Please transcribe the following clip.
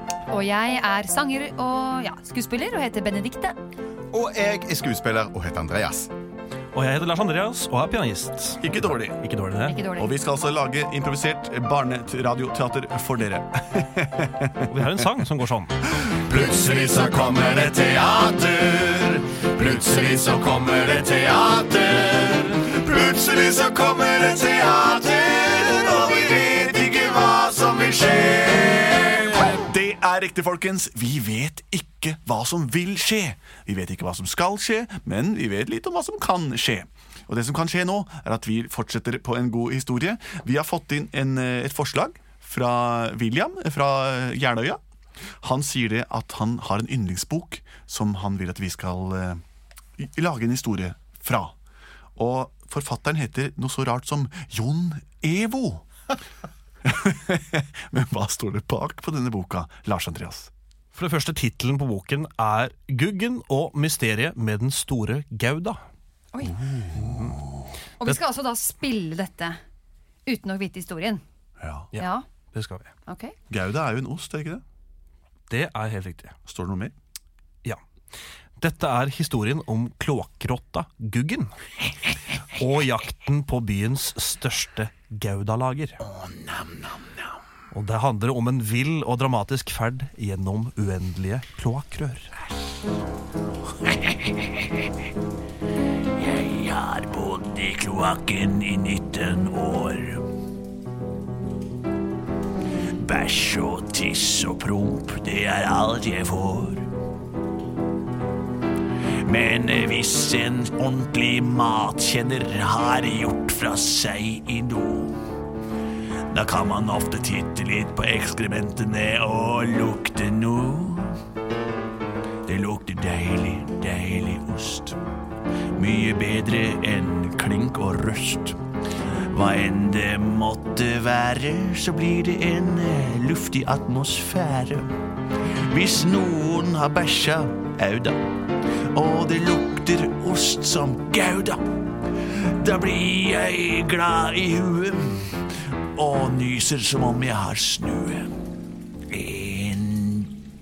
Og jeg er sanger og ja, skuespiller og heter Benedikte. Og jeg er skuespiller og heter Andreas. Og jeg heter Lars Andreas og er pianist. Ikke dårlig. Ikke dårlig, det. Ikke dårlig. Og vi skal altså lage improvisert barneradioteater for dere. Og vi har en sang som går sånn. Plutselig så kommer det teater. Plutselig så kommer det teater. Plutselig så kommer det teater, og vi vet ikke hva som vil skje. Det er riktig, folkens. Vi vet ikke hva som vil skje. Vi vet ikke hva som skal skje, men vi vet litt om hva som kan skje. Og det som kan skje nå, er at vi fortsetter på en god historie. Vi har fått inn en, eh, et forslag fra William fra eh, Jeløya. Han sier det at han har en yndlingsbok som han vil at vi skal eh, i- lage en historie fra. Og forfatteren heter noe så rart som Jon Evo. Men hva står det bak på denne boka, Lars Andreas? For det første, tittelen på boken er 'Guggen og mysteriet med den store Gauda'. Oi. Og vi skal altså da spille dette uten å vite historien. Ja. Ja. Ja, Det skal vi. ok. Gouda er jo en ost, er ikke det? Det er helt riktig. Står det noe mer? Ja. Dette er historien om kloakkrotta Guggen. Og jakten på byens største gaudalager. Og det handler om en vill og dramatisk ferd gjennom uendelige kloakkrør. Jeg har bodd i kloakken i 19 år. Bæsj og tiss og promp, det er alt jeg får. Men hvis en ordentlig matkjenner har gjort fra seg i do, da kan man ofte titte litt på ekskrementene og lukte noe. Det lukter deilig, deilig ost. Mye bedre enn klink og røst. Hva enn det måtte være, så blir det en eh, luftig atmosfære. Hvis noen har bæsja, auda, og det lukter ost som gouda, da blir jeg glad i huet og nyser som om jeg har snue. En